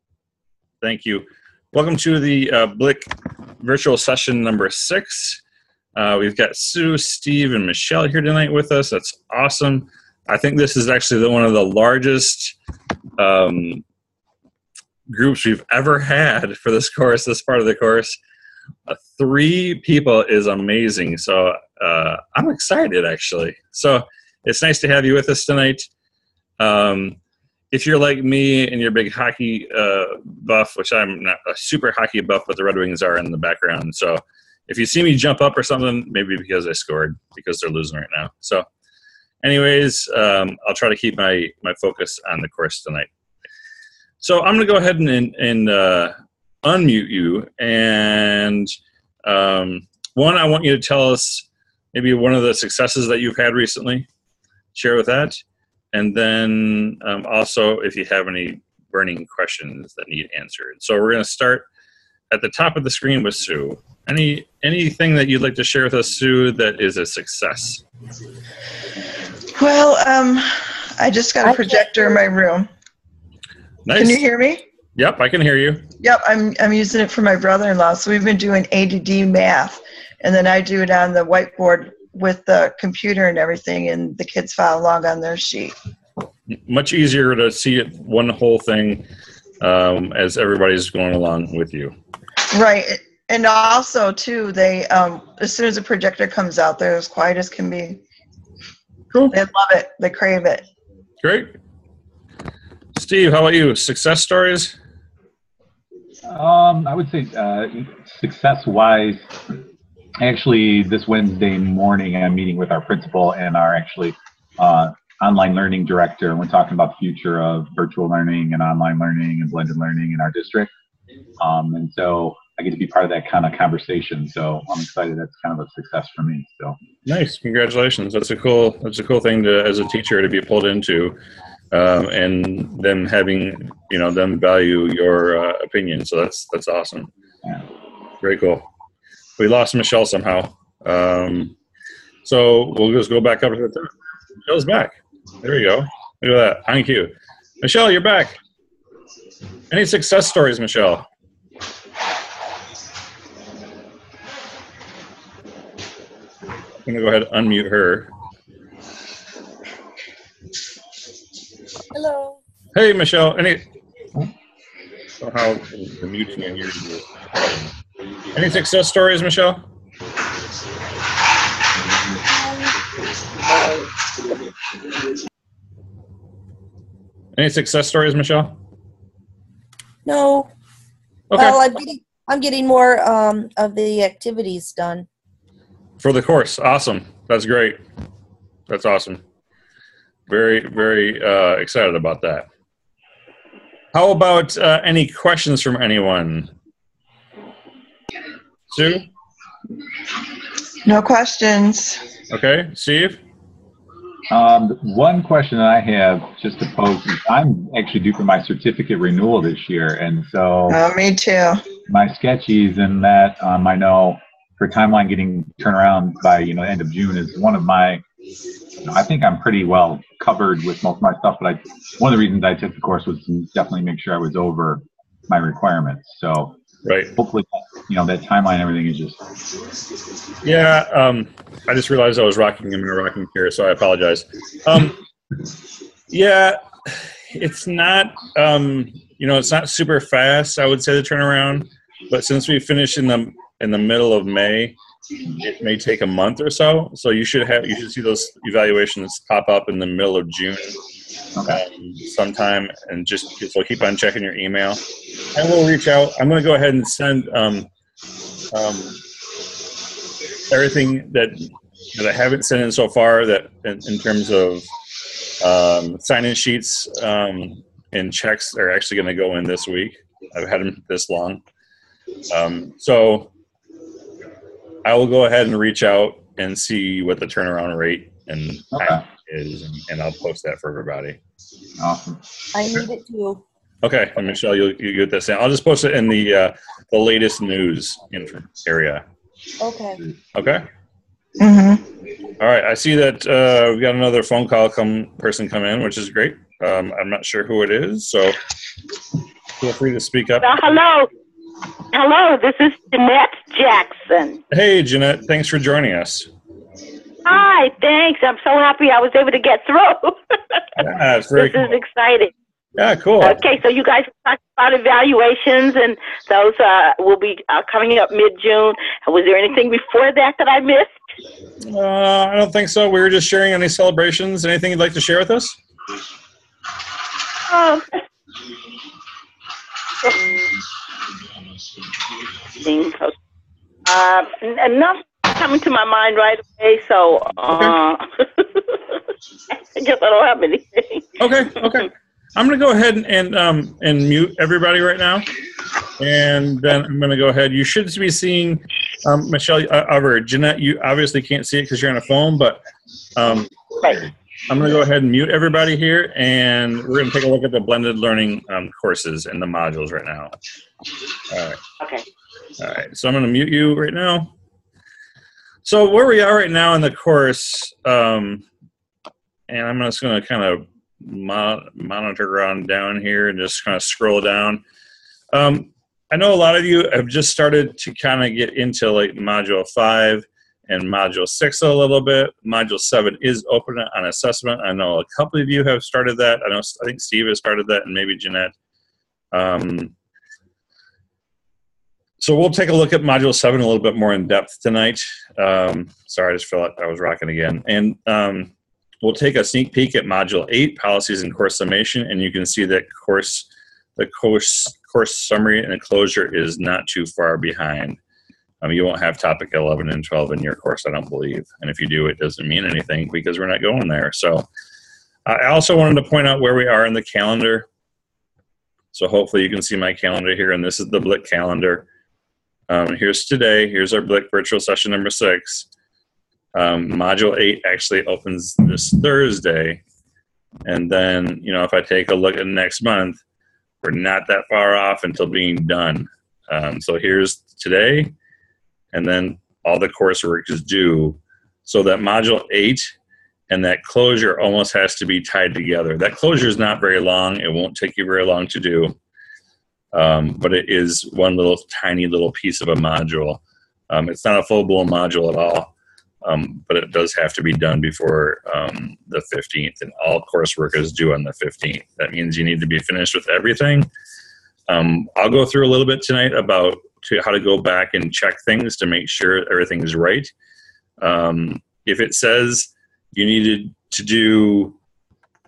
Thank you. Welcome to the uh, BLIC virtual session number six. Uh, we've got Sue, Steve, and Michelle here tonight with us. That's awesome. I think this is actually the, one of the largest um, groups we've ever had for this course, this part of the course. Uh, three people is amazing. So uh, I'm excited actually. So it's nice to have you with us tonight. Um, if you're like me and you're a big hockey uh, buff, which I'm not a super hockey buff, but the Red Wings are in the background. So if you see me jump up or something, maybe because I scored because they're losing right now. So, anyways, um, I'll try to keep my my focus on the course tonight. So I'm going to go ahead and, and uh, unmute you. And um, one, I want you to tell us maybe one of the successes that you've had recently. Share with that. And then um, also, if you have any burning questions that need answered. So we're going to start at the top of the screen with Sue. Any anything that you'd like to share with us, Sue, that is a success? Well, um, I just got a projector in my room. Nice. Can you hear me? Yep, I can hear you. Yep, I'm I'm using it for my brother-in-law. So we've been doing ADD math, and then I do it on the whiteboard with the computer and everything, and the kids follow along on their sheet. Much easier to see it one whole thing um, as everybody's going along with you. Right, and also too, they um, as soon as the projector comes out, they're as quiet as can be. Cool. They love it. They crave it. Great. Steve, how about you? Success stories? Um, I would say uh, success-wise, actually, this Wednesday morning, I'm meeting with our principal and our actually uh, online learning director, and we're talking about the future of virtual learning and online learning and blended learning in our district. Um, and so I get to be part of that kind of conversation. So I'm excited. That's kind of a success for me. So nice, congratulations. That's a cool. That's a cool thing to, as a teacher, to be pulled into, um, and them having you know them value your uh, opinion. So that's that's awesome. Yeah. Very cool. We lost Michelle somehow. Um, so we'll just go back up to the top. Michelle's back. There you go. Look at that. Thank you. Michelle, you're back. Any success stories, Michelle? I'm going to go ahead and unmute her. Hello. Hey, Michelle. Any somehow the muting in your any success stories, Michelle? Any success stories, Michelle? No. Okay. Well, I'm getting I'm getting more um, of the activities done. For the course, awesome. That's great. That's awesome. Very, very uh, excited about that. How about uh, any questions from anyone? Sue? No questions. Okay. Steve? Um, one question that I have just to pose is I'm actually due for my certificate renewal this year, and so Oh, me too. my SCECHs and that um, I know for timeline getting turned around by you know end of June is one of my. You know, I think I'm pretty well covered with most of my stuff, but I one of the reasons I took the course was to definitely make sure I was over my requirements. So Right. hopefully, you know that timeline, everything is just Yeah, um, I just realized I was rocking him in a rocking chair, so I apologize. Um, yeah, it's not, um, you know, it's not super fast. I would say the turnaround, but since we finished in the in the middle of May, it may take a month or so. So you should have you should see those evaluations pop up in the middle of June um, sometime, and just so keep on checking your email, and we'll reach out. I'm going to go ahead and send. Um, um, everything that that I haven't sent in so far that in, in terms of um, sign-in sheets um, and checks are actually going to go in this week. I've had them this long, um, so I will go ahead and reach out and see what the turnaround rate and Okay. time is, and, and I'll post that for everybody. awesome. I need it too. Okay, and Michelle, you'll you get this. in. I'll just post it in the uh, the latest news area. Okay. Okay. Mm-hmm. All right, I see that uh, we got another phone call come person come in, which is great. Um, I'm not sure who it is, so feel free to speak up. Well, hello. Hello, this is Jeanette Jackson. Hey, Jeanette, thanks for joining us. Hi, thanks. I'm so happy I was able to get through. Yeah, it's very this is exciting. Yeah, cool. Okay, so you guys talked about evaluations, and those uh, will be uh, coming up mid-June. Was there anything before that that I missed? Uh, I don't think so. We were just sharing any celebrations. Anything you'd like to share with us? Um, uh, nothing coming to my mind right away, so uh, I guess I don't have anything. Okay, okay. I'm going to go ahead and and, um, and mute everybody right now, and then I'm going to go ahead. You should be seeing um, Michelle uh, Jeanette. You obviously can't see it because you're on a phone, but um, Right. I'm going to go ahead and mute everybody here, and we're going to take a look at the blended learning um, courses and the modules right now. All right. Okay. All right, so I'm going to mute you right now. So where we are right now in the course, um, and I'm just going to kind of mo- monitor on down here and just kind of scroll down. Um, I know a lot of you have just started to kind of get into like module five and module six a little bit. Module seven is open on assessment. I know a couple of you have started that. I know I think Steve has started that, and maybe Jeanette. Um, so we'll take a look at module seven a little bit more in depth tonight. Um, sorry, I just felt like I was rocking again. And um, we'll take a sneak peek at module eight, policies and course summation, and you can see that course, the course course summary and closure is not too far behind. Um, you won't have topic 11 and 12 in your course, I don't believe. And if you do, it doesn't mean anything because we're not going there. So I also wanted to point out where we are in the calendar. So hopefully you can see my calendar here, and this is the BLIC calendar. Um, here's today. Here's our BLIC virtual session number six. Um, module eight actually opens this Thursday. And then, you know, if I take a look at next month, we're not that far off until being done. Um, so here's today, and then all the coursework is due. So that module eight and that closure almost has to be tied together. That closure is not very long. It won't take you very long to do um, but it is one little tiny little piece of a module. Um, it's not a full blown module at all, um, but it does have to be done before um, the 15th, and all coursework is due on the 15th. That means you need to be finished with everything. Um, I'll go through a little bit tonight about to how to go back and check things to make sure everything is right. Um, if it says you needed to do